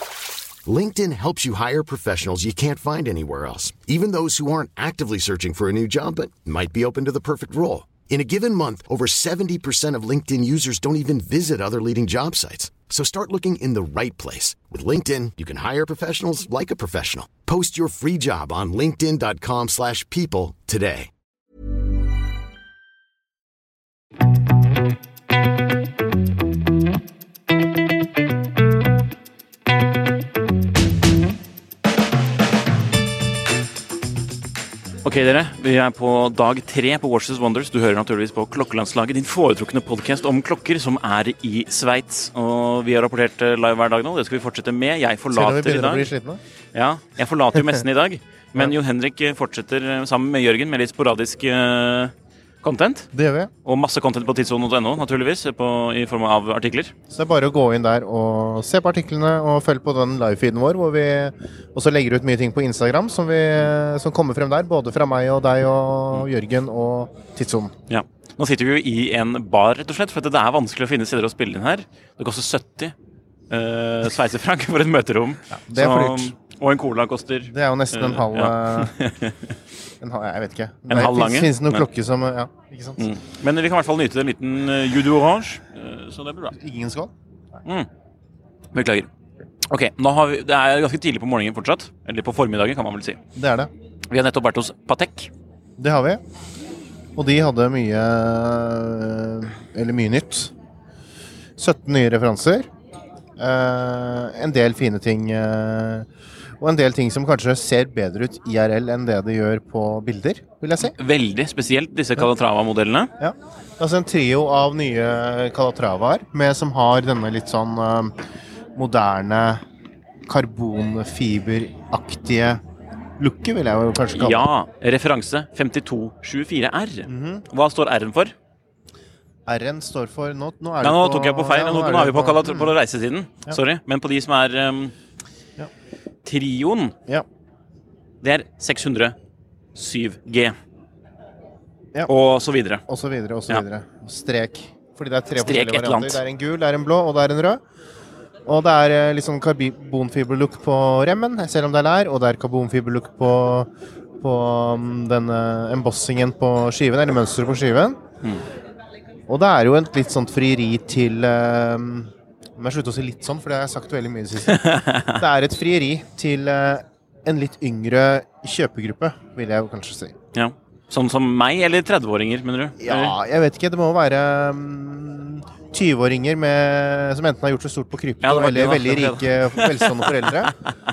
LinkedIn helps you hire professionals you can't find anywhere else, even those who aren't actively searching for a new job but might be open to the perfect role. In a given month, over 70% of LinkedIn users don't even visit other leading job sites. So start looking in the right place. With LinkedIn, you can hire professionals like a professional. Post your free job on linkedin.com slash people today. Ok, dere. Vi er på dag tre på Watches Wonders. Du hører naturligvis på Klokkelandslaget, din foretrukne podkast om klokker, som er i Sveits. Og vi har rapportert eh, live hver dag nå. Det skal vi fortsette med. Jeg forlater i dag. Ja, jeg forlater jo messen i dag. Men Jon Henrik eh, fortsetter eh, sammen med Jørgen med litt sporadisk eh, content. Det gjør vi. Og masse content på tidssonen.no, naturligvis, på, i form av artikler. Så det er bare å gå inn der og se på artiklene og følge på den livefeeden vår, hvor vi også legger ut mye ting på Instagram som, vi, som kommer frem der. Både fra meg og deg og Jørgen og Tidssonen. Ja. Nå sitter vi jo i en bar, rett og slett, for det er vanskelig å finne steder å spille inn her. Det koster 70 uh, sveisefrank for et møterom. Ja, det er for dyrt. Og en cola koster Det er jo nesten en Eh, halv ja. eh, en halv, Jeg vet ikke. En halv lange? Fins finnes noen klokke som Ja, ikke sant? Mm. Men vi kan i hvert fall nyte en liten uh, Judo Orange, eh, så det blir bra. Ingen skål? Mm. Beklager. Ok, nå har vi, Det er ganske tidlig på morgenen fortsatt. Eller på formiddagen, kan man vel si. Det er det. Vi har nettopp vært hos Patek. Det har vi. Og de hadde mye Eller mye nytt. 17 nye referanser. Eh, en del fine ting. eh, og en del ting som kanskje ser bedre ut IRL enn det det gjør på bilder, vil jeg si. Veldig spesielt, disse Calatrava-modellene. Ja. Altså en trio av nye Calatravaer som har denne litt sånn uh, moderne karbonfiberaktige looket, vil jeg jo kanskje kalle det. Ja, referanse 5224R. Hva står R-en for? R-en står for Nå, nå er det nå tok jeg på feil. ja, Nå, nå er vi på, på, Calatra- på reisesiden. Ja. Sorry. Men på de som er um. Trioen, Ja. det er 607G. Ja. Og så videre. Og så videre, og så Ja. videre. Strek. Fordi det er tre Strek forskjellige varianter. Det er en gul, det er en blå, og det er en rød. Og det er eh, litt sånn karbonfiberlook på remmen, selv om det er lær, og det er karbonfiberlook på, på mm, denne embossingen på skiven, eller mønsteret på skiven. Mm. Og det er jo et litt sånt frieri til eh, Må jeg slutte å si litt sånn, for det har jeg sagt veldig mye i det siste. Det er et frieri til eh, en litt yngre kjøpegruppe, vil jeg kanskje si. Ja. Sånn som meg, eller 30-åringer, mener du? Ja, jeg vet ikke. Det må være um, 20-åringer som enten har gjort det stort på krypto, Ja, eller veldig rike, velstående foreldre.